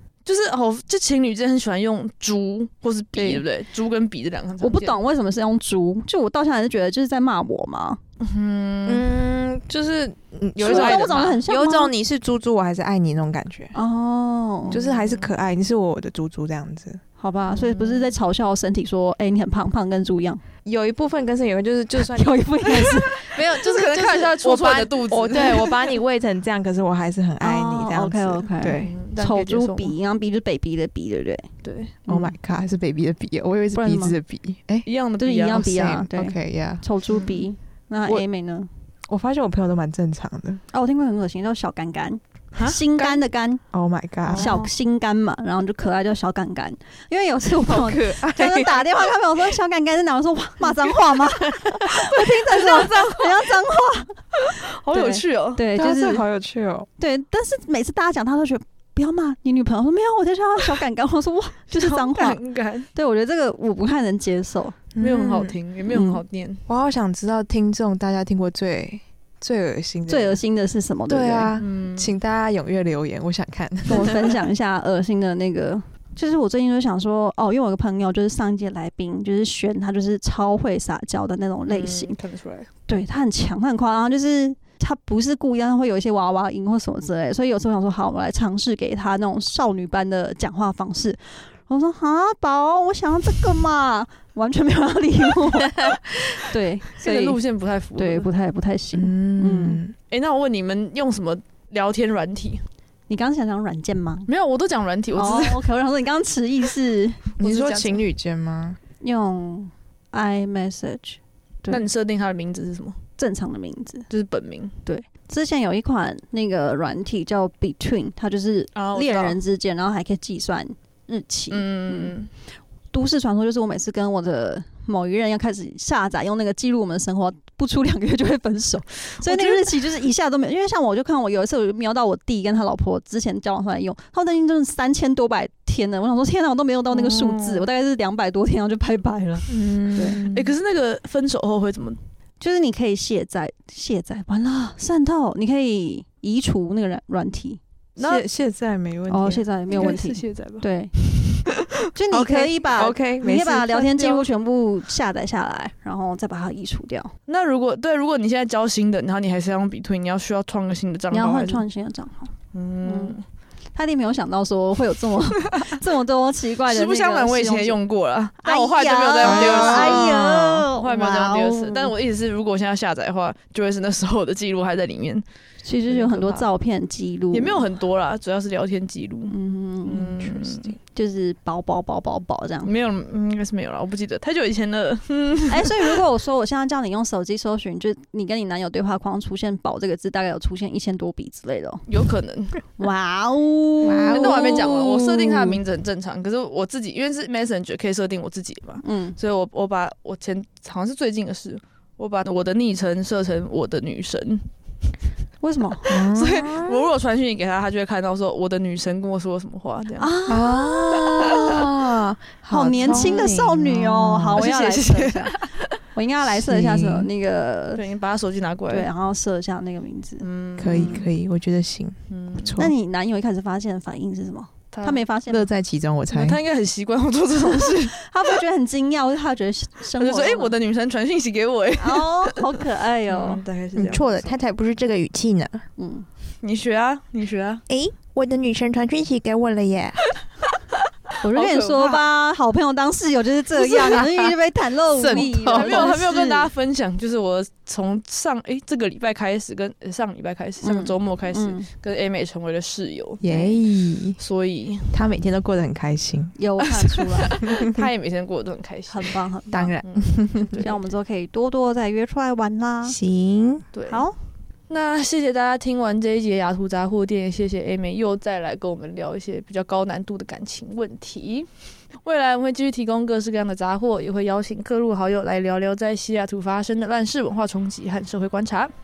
就是哦，就情侣之间很喜欢用猪或是对鼻，对不对？猪跟鼻这两个很常我不见，懂为什么是用猪，就我到现在还是觉得就是在骂我嘛。嗯，嗯，就是嗯有是一不是种爱跟的我长得嘛很像吗，有一种你是猪猪，我还是爱你那种感觉，哦，就是还是可爱，你是我的猪猪这样子。好吧，所以不是在嘲笑身体说，哎、你很胖，胖跟猪一样，有一部分跟身有关，就是就 算你有一部也是没有，就是可能看一下戳我出来把的肚子哦我对我 把你喂成这样，可是我还是很爱你这样子。哦，OK，OK 对嗯丑猪，鼻，然后鼻就是北鼻的鼻，对不对？对， ，Oh my god，是 baby 的鼻，我以为是嗯不然鼻什么子的鼻。哎，一样的就是鼻一啊样鼻啊 same，对 OK，Yeah，丑猪鼻。那我 A 美呢？我发现我朋友都蛮正常的。哦，我听过很恶心，叫小干干，哈心肝的肝， Oh my god，小心肝嘛，然后就可爱叫小干干。因为有次我朋友可爱就是打电话，他跟我说小干干在哪？我说哇，骂脏话吗？我 听成什么脏，很像脏话。好有趣哦。对，对啊就这是好有趣哦。对，但是每次大家讲，他都觉得不要骂你女朋友。我说没有，我在叫她小干干。我说哇，就是脏话。感感对，我觉得这个我不太能接受。没有很嗯好嗯听，也没有很好念。我好想知道听众大家听过最最恶心的，最恶心的是什么？对不对对，啊，嗯，请大家踊跃留言，我想看。跟我分享一下恶心的那个就是我最近就想说，哦，因为我有个朋友就是上一届来宾，就是轩，他就是超会撒娇的那种类型，嗯看得出来。对他很强，他很夸张，就是他不是故意，但他会有一些娃娃音或什么之嗯类的，所以有时候想说，好，我来尝试给他那种少女般的讲话方式。我说哈宝，我想要这个嘛，完全没有要理 我。对，所这个以路线不太符合。对不太不太行。嗯，哎、那我问你们用什么聊天软体？你刚刚想讲软件吗？没有，我都讲软 体，我只是、哦、OK，我想说你刚刚迟疑是我你是说讲什情么侣间吗？用 iMessage 对那你设定它的名字是什么？正常的名字。就是本名之前有一款那个软体叫 Between，它就是啊恋人。之间，然后还可以计算日期。嗯，都市传说就是我每次跟我的某一任要开始下载用那个记录我们的生活，不出两个月就会分手，所以那个日期就是一下都没有。因为像我就看我有一次我就瞄到我弟跟他老婆之前交往出来用，他们已经就是三千多百天了，我想说天哪，我都没有到那个数字，哦我大概是两百多天，然后就拜拜了。嗯，对哎、可是那个分手后会怎么？就是你可以卸载，卸载完了渗透，你可以移除那个软软体，那现现在没问题啊啊。哦，卸载没有问应题该是，卸载吧。对，就你可以把 OK，你没可以事把聊天 记录全部下载下来，然后再把它移除掉。那如果对，如果你现在交新的，然后你还是要用比特，你要需要创个新的账号，你要还换是创新的账号，嗯，他一定没有想到说会有 这么这么多奇嗯怪的。实不相瞒，我以前也，用过了，但我后来就没有再用第哎二呦次。嗯哎呦，我后来没有再用第二次，但哇哦我意思是，如果我现在下载的话，就会是那时候我的记录还在里面，其实有很多照片记录，也没有，很多啦，主要是聊天记录，嗯，嗯，就是薄薄薄薄薄这样。没有，嗯应该是没有了，我不记得太久以前了。哎，所以如果我说我现在叫你用手机搜寻，就是你跟你男友对话框出现“宝”这个字，大概有出现一千多笔之类的哦。有可能，哎哇哦，哇哦那我还没讲完。我设定他的，名字很正常，可是我自己因为是 Messenger 可以设定我自己的嘛，嗯，所以我我把我前好像是最近的事，我把我的昵称设成我的女神，为什么所以啊我如果传讯息给他，他就会看到说我的女神跟我说什么话这样。啊？啊，好年轻的少女哦，好，我谢要谢来谢设一谢。 下，我应该要来设一下什么行那个对，你把他手机拿过来。对，然后设一下那个名字。嗯啊可以可以，我觉得行，嗯不错。那你男友一开始发现的反应是什么？他他没发现吗乐，在其嗯中，我猜。他应该很习惯我做这种事，他不会觉得很惊讶，或者他觉得他生活就中说：“哎，我的女神传讯息给我。” 哎，哦，好可爱哦哟嗯，大概是这你样。错了，太太不是这个语气呢。嗯，你学啊，你学啊。诶，我的女神传讯息给我了耶。我就跟你说吧，好朋友当室友就是这样， 你就被袒露无渗遗。透还没有啊还没有跟大家家分享，就是我从上哎、这个礼拜开始跟、呃上礼拜开始，上个周末嗯开始、跟 A 美成为了室友，耶，所以他每天都过得很开心。有看出来，她也每天过得都很开心嗯很。棒 很当棒。然， 希望我们之后可以多多再约出来玩啦。行，对，好，那谢谢大家听完这一节雅图杂货店，谢谢 A 美又再来跟我们聊一些比较高难度的感情问题。未来我们会继续提供各式各样的杂货，也会邀请各路好友来聊聊在西雅图发生的烂事、文化冲击和社会观察。